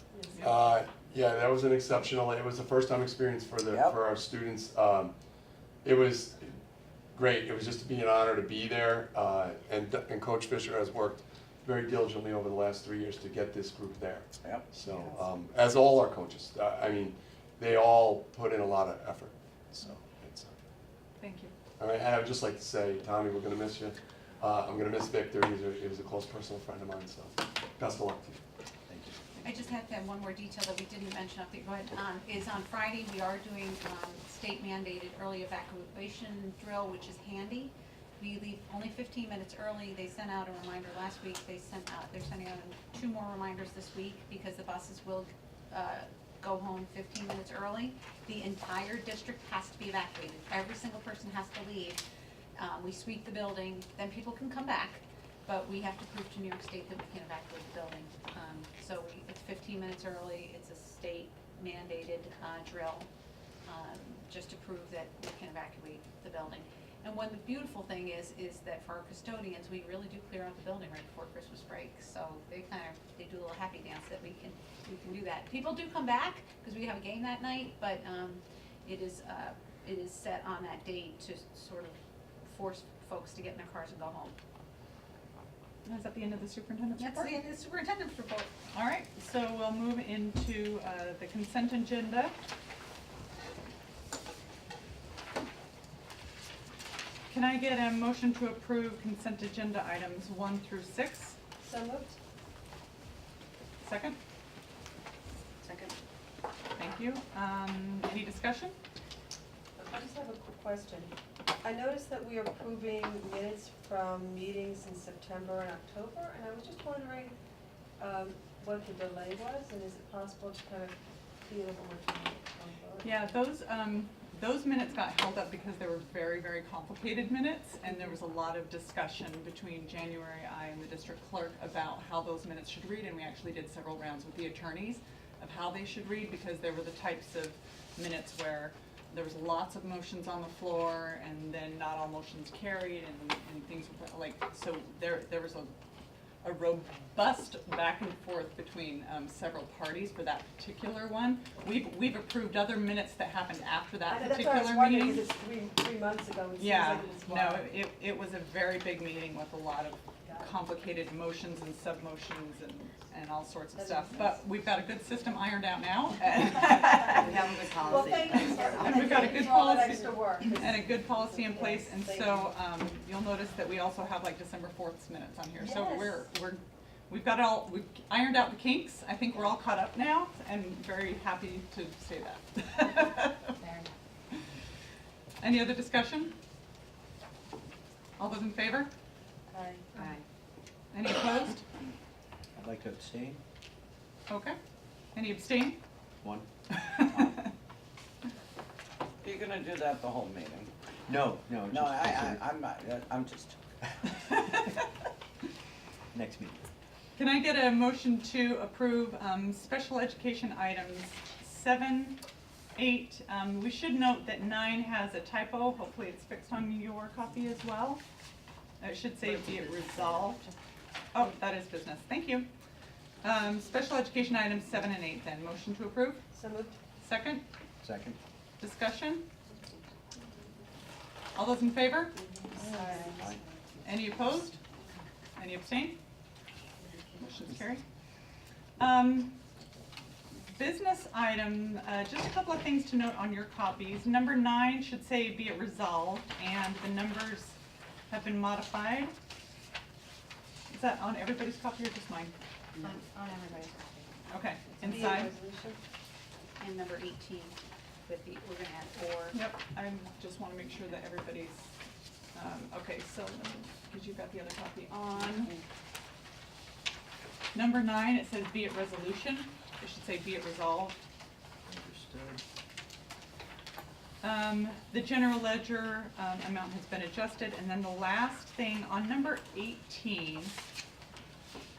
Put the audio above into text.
Uh, yeah, that was an exceptional, it was a first time experience for the, Yep. for our students. Um, it was great, it was just to be an honor to be there, uh, and, and Coach Fisher has worked very diligently over the last three years to get this group there. Yep. So, um, as all our coaches, uh, I, I mean, they all put in a lot of effort, so it's, Thank you. all right, and I would just like to say, Tommy, we're gonna miss you. Uh, I'm gonna miss Victor, he's a, he was a close personal friend of mine, so best of luck to you. Thank you. I just have to have one more detail that we didn't mention up there, but, um, is on Friday, we are doing, um, state mandated early evacuation drill, which is handy. We leave only fifteen minutes early, they sent out a reminder last week, they sent out, they're sending out two more reminders this week, because the buses will, uh, go home fifteen minutes early. The entire district has to be evacuated, every single person has to leave. Uh, we sweep the building, then people can come back, but we have to prove to New York State that we can evacuate the building. Um, So we- it's 15 minutes early, it's a state mandated uh, drill, um, just to prove that we can evacuate the building. And one beautiful thing is, is that for our custodians, we really do clear out the building right before Christmas break. So they kind of, they do a little happy dance that we can, we can do that. People do come back, because we have a game that night, but um, it is, uh, it is set on that date to sort of force folks to get in their cars and go home. Is that the end of the superintendent's That's report? the end of the superintendent's report. All right, so we'll move into uh, the consent agenda. Can I get a motion to approve consent agenda items one through six? So moved. Second? Second. Thank you. Um, Any discussion? I just have a quick question. I noticed that we are approving minutes from meetings in September and October, and I was just wondering um, what the delay was, and is it possible to kind of feel what we're trying to Yeah, those, um, those minutes got held up because they were very, very complicated minutes, and there was a lot of discussion between January, I and the district clerk about how those minutes should read, and we actually did several rounds with the attorneys of how they should read, because there were the types of minutes where there was lots of motions on the floor, and then not all motions carried, and, and things were, like, so there, there was a, a robust back and forth between, um, several parties for that particular one. We've, we've approved other minutes that happened after that I- particular That's meeting. why I was wondering, because it's three, three months ago, it seems Yeah, like it was no, wild. it, it was a very big meeting with a lot Got it. of complicated motions and sub-motions and, and all sorts of That stuff. makes But we've got a good system ironed out now. We And have Well, thank you, sir. And we've got a good Thank you for all that policy. extra work. 'cause- a good policy in place, and Yes, so, um, you'll notice that we also have like December fourth's minutes on here. So Yes. we're, we're, we've got all, we've ironed out the kinks. I think we're all caught up now, and very happy to say that. Any other discussion? All those in favor? Aye. Any opposed? I'd like to abstain. Okay. Any abstain? One. You're gonna do that the whole meeting. No, no. No, just I, consider- I, I'm not, I'm just, Next meeting. Can I get a motion to approve um, special education items seven, eight? Um, We should note that nine has a typo. Hopefully it's fixed on your copy as well. It should say be it resolved. Oh, that is business. Thank you. Um, Special education items seven and eight then. Motion to approve? So moved. Second? Second. Discussion? All those in favor? Aye. Aye. Any opposed? Any abstain? Motion's carried. Um, Business item, uh, just a couple of things to note on your copies. Number nine should say be it resolved, and the numbers have been modified. Is that on everybody's copy or just mine? On on everybody's copy. Okay, Be a inside. resolution. And number 18 with the, we're going to add or. Yep, I just want to make sure that everybody's, um, okay, so, because you've got the other copy on. Number nine, it says be it resolution, it should say be it resolved. Understood. Um, the general ledger, um, amount has been adjusted, and then the last thing, on number eighteen,